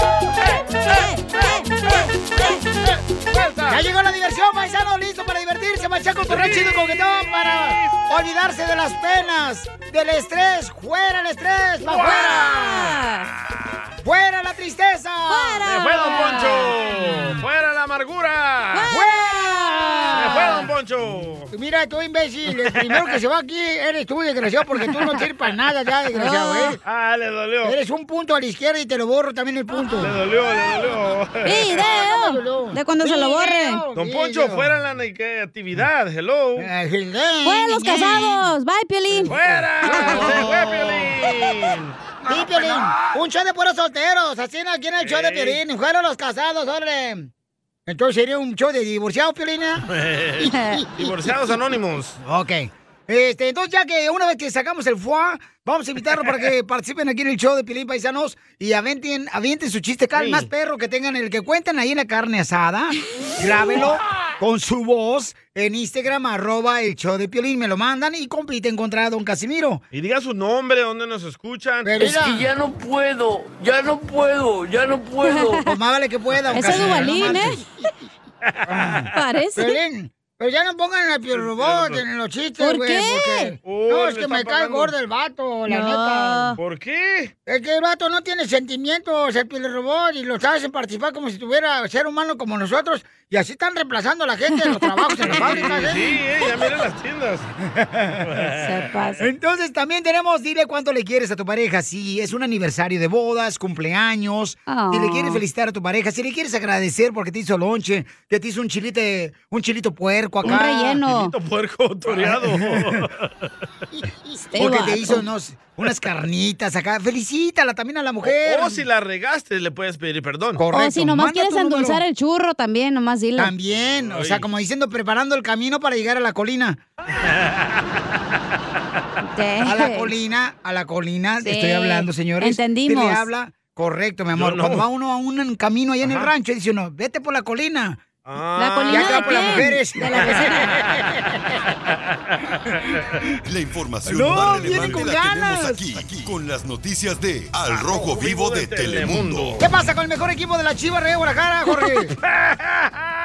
Ya llegó la diversión, paisano, listo para divertirse, machaco, tu chido y coquetón, para olvidarse de las penas, del estrés, fuera el estrés, pa' fuera. Fuera la tristeza. ¡Se fue Don Poncho! ¡Fuera la amargura! ¡Fuera! ¡Se fue Don Poncho! Mira, tú imbécil, el primero que se va aquí eres tú, desgraciado, porque tú no sirves para nada ya, desgraciado, ¿eh? ¡Ah, le dolió! Ah. Eres un punto a la izquierda y te lo borro también el punto. Le dolió, le dolió. ¡Video! De cuando se lo borre. Don Poncho, fuera la negatividad, hello. ¡Fuera los casados! ¡Bye, Piolín! ¡Fuera! ¡Se fue Piolín! Sí, pues, Piolín. Un show de puros solteros. Así no quieren el show de Piolín. Fueron los casados, órale. Entonces sería un show de divorciados, Piolina. Divorciados Anónimos. Ok. Este, entonces ya que una vez que sacamos el foie, vamos a invitarlos para que participen aquí en el show de Piolín Paisanos y aventen, avienten su chiste, cada Sí. más perro que tengan, el que cuentan ahí en la carne asada, grábelo con su voz en Instagram, arroba el show de Piolín, me lo mandan y compiten contra Don Casimiro. Y diga su nombre, dónde nos escuchan. Pero mira. ya no puedo, ya no puedo, ya no puedo. Pues más vale que pueda. don Ese es Casimiro, no Dubalín, marches. ¿eh? Parece. Piolín, pero ya no pongan el Piolrobot en los chistes, ¿Por güey. qué? porque- Oh, no, es le que me están cae pagando. gordo el vato, la No. neta. ¿Por qué? Es que el vato no tiene sentimientos, el Piolrobot, y los hacen participar como si tuviera ser humano como nosotros. Y así están reemplazando a la gente en los trabajos, en las fábricas, Sí, ¿eh? eh, ya miren las tiendas. Se pasa. Entonces también tenemos, dile cuánto le quieres a tu pareja, si es un aniversario de bodas, cumpleaños, Ah. si le quieres felicitar a tu pareja, si le quieres agradecer porque te hizo lonche, que te hizo un chilite, un chilito puerco acá. Un relleno. Chilito puerco toreado. Este Porque vato. te hizo no sé, unas carnitas acá. Felicítala también a la mujer. O si la regaste, le puedes pedir perdón. Correcto. O si Oh, nomás Manda quieres tu número. endulzar el churro también, nomás dile. También, o sea, Ay. como diciendo, preparando el camino para llegar a la colina. Te- A la colina, a la colina, Sí. estoy hablando, señores. Entendimos. Se le habla, correcto, mi amor. Yo no. Cuando va uno a un camino allá en el Ajá. rancho, dice uno, vete por la colina. Ah, ¿La colina ya de te va por las quién? mujeres. De la vecina. La información No, más viene relevante con la ganas. tenemos aquí, aquí, con las noticias de Al Rojo Vivo de Telemundo. ¿Qué pasa con el mejor equipo de la Chiva Rey Guadalajara, Jorge?